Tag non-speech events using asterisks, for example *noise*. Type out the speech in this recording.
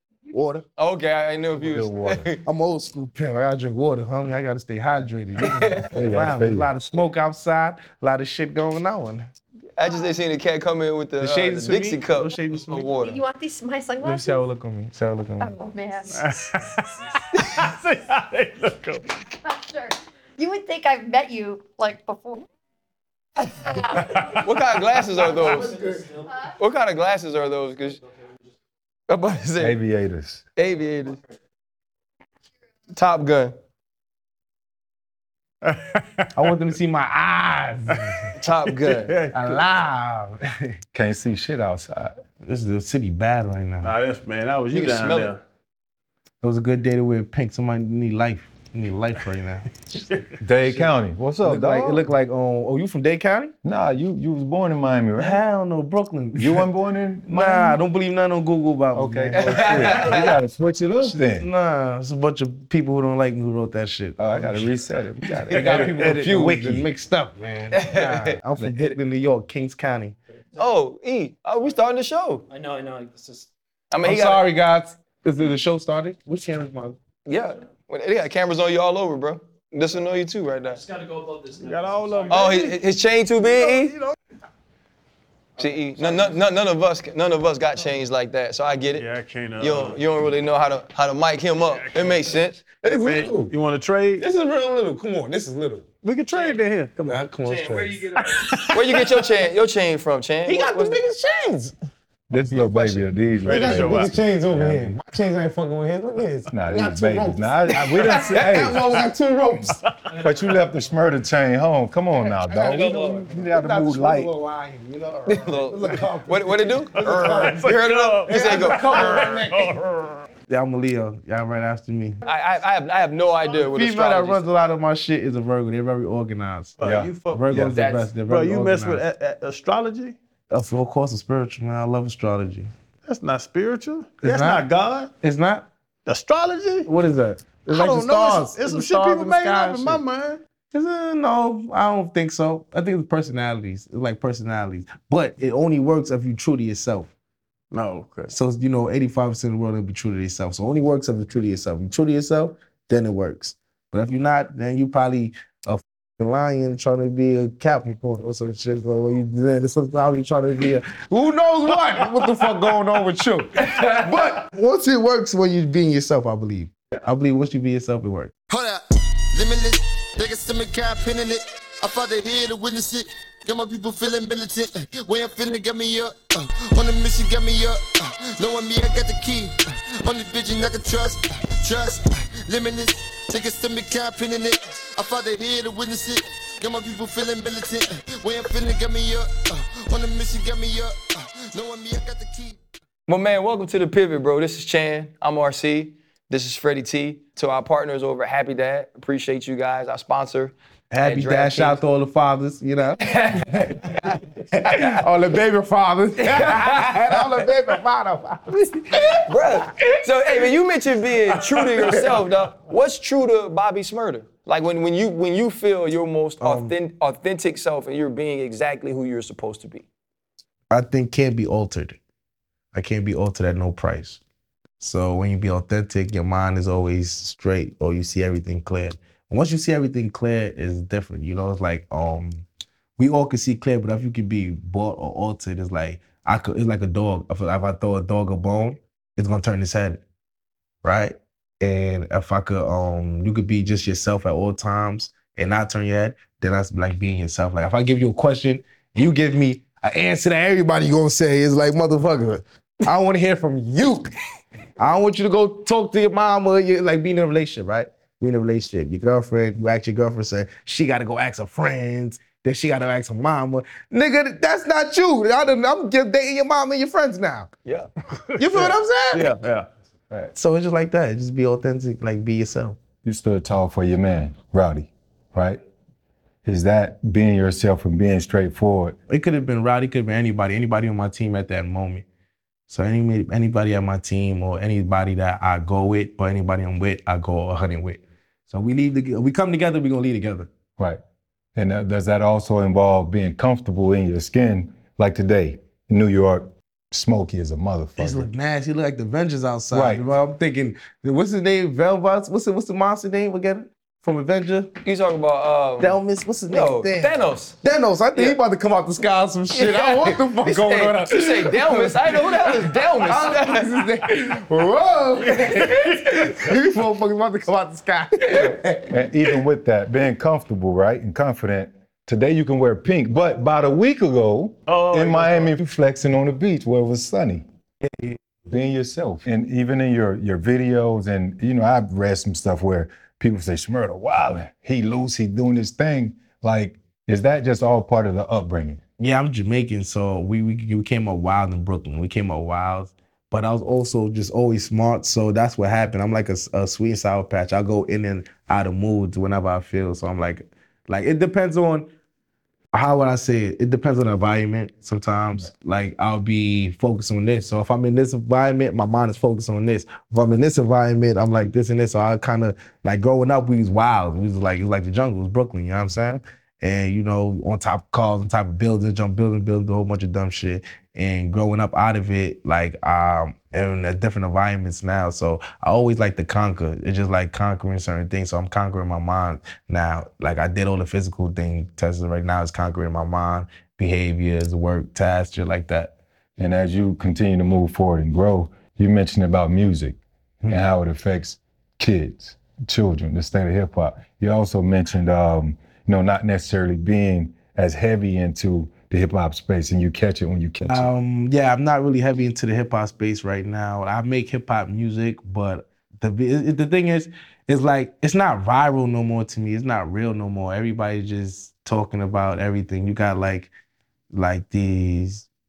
Water. Okay, I didn't if you was. water. *laughs* I'm old school pimp. I gotta drink water, homie. I gotta stay hydrated. Hey, Wow, I there's feel a lot of smoke outside, a lot of shit going on. I just ain't seen the cat come in with the, The uh, shades the Dixie me? cup Those shades of water. You want these my sunglasses? Let me sunglasses? see how it look on me. See how it look on me. Oh man, *laughs* Look, not sure. You would think I've met you like before. What kind of glasses are those? What kind of glasses are those? Cause I'm about to say Aviators. aviators. Top Gun. *laughs* I want them to see my eyes Top Gun. *laughs* alive. Can't see shit outside. this is the city bad right now. Nah, that's man, that was you, You can down smell there. It was a good day to wear pink. Somebody need life. Need life right now. *laughs* Dade County. What's It up, looked like, dog? it looked like, um, oh, you from Dade County? nah, you you was born in Miami, right? Hell no, Brooklyn. You weren't born in *laughs* Nah, I don't believe nothing on Google about me. Okay. man. *laughs* Oh. You gotta switch it up then. Nah, it's a bunch of people who don't like me who wrote that shit. Oh, I gotta reset it. We gotta They got people edit the confused wiki. and mixed up, man. Nah, I'm from Brooklyn, New York, Kings County. Oh, E. Oh, we starting the show. I know, I know. This is I mean, I'm he got, sorry, guys. Is it the show started? Which camera's my? Yeah. Well, They got cameras on you all over, bro. This will know you too right now. just gotta go above this. You got all of them. Oh, his, his chain too big, E? See, E, none, none, none none of us, none of us got chains like that, so I get it. Yeah, I can't. Uh, You don't, you don't really know how to how to mic him up. It makes sense. It's man, little. you want to trade? This is real little. Come on, this is little. We can trade in here. Come on, come on, straight. Where you get your chain your chain from, Chan? He got What- the biggest chains. This little baby of these. Ready right to here. show out. chains over Yeah. here. My chains ain't fucking with his. Look at his. Nah, Got these two babies. ropes. Nah, I, I, we done *laughs* see. That Hey, one got two ropes. but you left the Shmurda chain home. Come on now, dog. We, don't, we gotta move light. *laughs* What what it do? you heard it up? He said go. Yeah, I'm a Leo. Y'all right after me. I, I, I have I have no idea what Female that astrology runs a lot of my shit is a Virgo. They're very organized. Yeah. You fuck, Virgo's Yeah. the That's- best. They're bro, very you mess with organized. a, a, astrology? Of course, it's spiritual, man. I love astrology. That's not spiritual. That's not? not God. It's not? Astrology? What is that? It's I like don't the know. stars. It's, it's some the shit stars people in the made sky up and in my shit. mind. Is it? No, I don't think so. I think it's personalities. It's like personalities. But it only works if you're true to yourself. No, okay. So, you know, 85% of the world will be true to themselves. So it only works if you're true to yourself. If you're true to yourself, then it works. But if you're not, then you probably lion trying to be a Capricorn or some shit. So you then it's probably trying to be a who knows what? what the fuck going on with you? But once it works when you being yourself, I believe. I believe once you be yourself, it works. Hold up, limitless. They can stomach cap pinning it. I thought they here to witness it. Got my people feeling militant. Way I'm feeling, get me up. Uh, on the mission, get me up. Uh, knowing me, I got the key. Uh, on the vision, I can trust. Uh, trust. Uh, limitless. They can stomach cap pinning it. I thought they here to witness it. Got my people feeling militant. Way I'm feeling, get me up. Uh, on the mission, get me up. Uh, knowing me, I got the key. Well, man, welcome to the Pivot, bro. This is Chan. I'm RC. This is Freddie T. To our partners over at Happy Dad, appreciate you guys. Our sponsor. Happy dash out to all the fathers, you know. *laughs* *laughs* all the baby fathers. *laughs* And all the baby fathers. Bruh. So, hey, man, you mentioned being true to yourself, dog. What's true to Bobby Shmurda? Like when, when you when you feel your most Um, authentic, authentic self and you're being exactly who you're supposed to be. I think can't be altered. I can't be altered at no price. So when you be authentic, your mind is always straight, or you see everything clear. Once you see everything clear, it's different. You know, it's like um, we all can see clear, but if you can be bought or altered, it's like I could. It's like a dog. If, if I throw a dog a bone, it's gonna turn its head, right? And if I could, um, you could be just yourself at all times and not turn your head. Then that's like being yourself. Like if I give you a question, you give me an answer that everybody gonna say is like motherfucker. I want to hear from you. *laughs* I don't want you to go talk to your mom or like being in a relationship, right? Be in a relationship. Your girlfriend, you ask your girlfriend, say she got to go ask her friends. Then she got to ask her mama. Nigga, that's not you. I done, I'm dating your mom and your friends now. Yeah. *laughs* You feel what I'm saying? Yeah, yeah. Right. So it's just like that. Just be authentic, like be yourself. You stood tall for your man, Rowdy, right? Is that being yourself and being straightforward? It could have been Rowdy, could have been anybody, anybody on my team at that moment. So any anybody on my team or anybody that I go with or anybody I'm with, I go a hunting with. So we leave together. We come together. we're gonna leave together. Right. And uh, does that also involve being comfortable in your skin? Like today, in New York, smoky is a motherfucker. motherfucker. look nasty. He look like the Avengers outside. Right. I'm thinking, what's his name? Velvet. What's the, what's the monster name again? From Avenger? You talking about um, Delmus. What's his name? no, Damn. Thanos. Thanos. I think he about to come out the sky or some shit. I don't know what the fuck You going say- on. You say Delmas. I know who the hell is Delmas. That's his name. Whoa! *laughs* These motherfuckers about to come out the sky. And even with that, being comfortable, right, and confident, today you can wear pink. But about a week ago, Oh, in yeah. Miami, you flexing on the beach where it was sunny. Being yourself. And even in your your videos, and you know, I've read some stuff where people say, Shmurda, wow, he loose, he doing this thing. Like, is that just all part of the upbringing? Yeah, I'm Jamaican, so we, we we came up wild in Brooklyn. We came up wild, but I was also just always smart. So that's what happened. I'm like a, a sweet and sour patch. I go in and out of moods whenever I feel. So I'm like, like it depends on how would I say it? It depends on the environment. Sometimes, like I'll be focused on this. So if I'm in this environment, my mind is focused on this. If I'm in this environment, I'm like this and this. So I kind of like growing up, we was wild. We was like it was like the jungle, it was Brooklyn. You know what I'm saying? And you know, on top of cars, on top of buildings, jump building, building a whole bunch of dumb shit. And growing up out of it, like um, in a different environments now. So I always like to conquer. It's just like conquering certain things. So I'm conquering my mind now. Like I did all the physical thing. Tesla right now is conquering my mind, behaviors, work, tasks, just like that. And as you continue to move forward and grow, you mentioned about music and how it affects kids, children, the state of hip hop. You also mentioned, um, you know, not necessarily being as heavy into the hip hop space, and you catch it when you catch it. Um, yeah, I'm not really heavy into the hip hop space right now. I make hip hop music, but the the thing is, it's like it's not viral no more to me. It's not real no more. Everybody's just talking about everything. You got like like these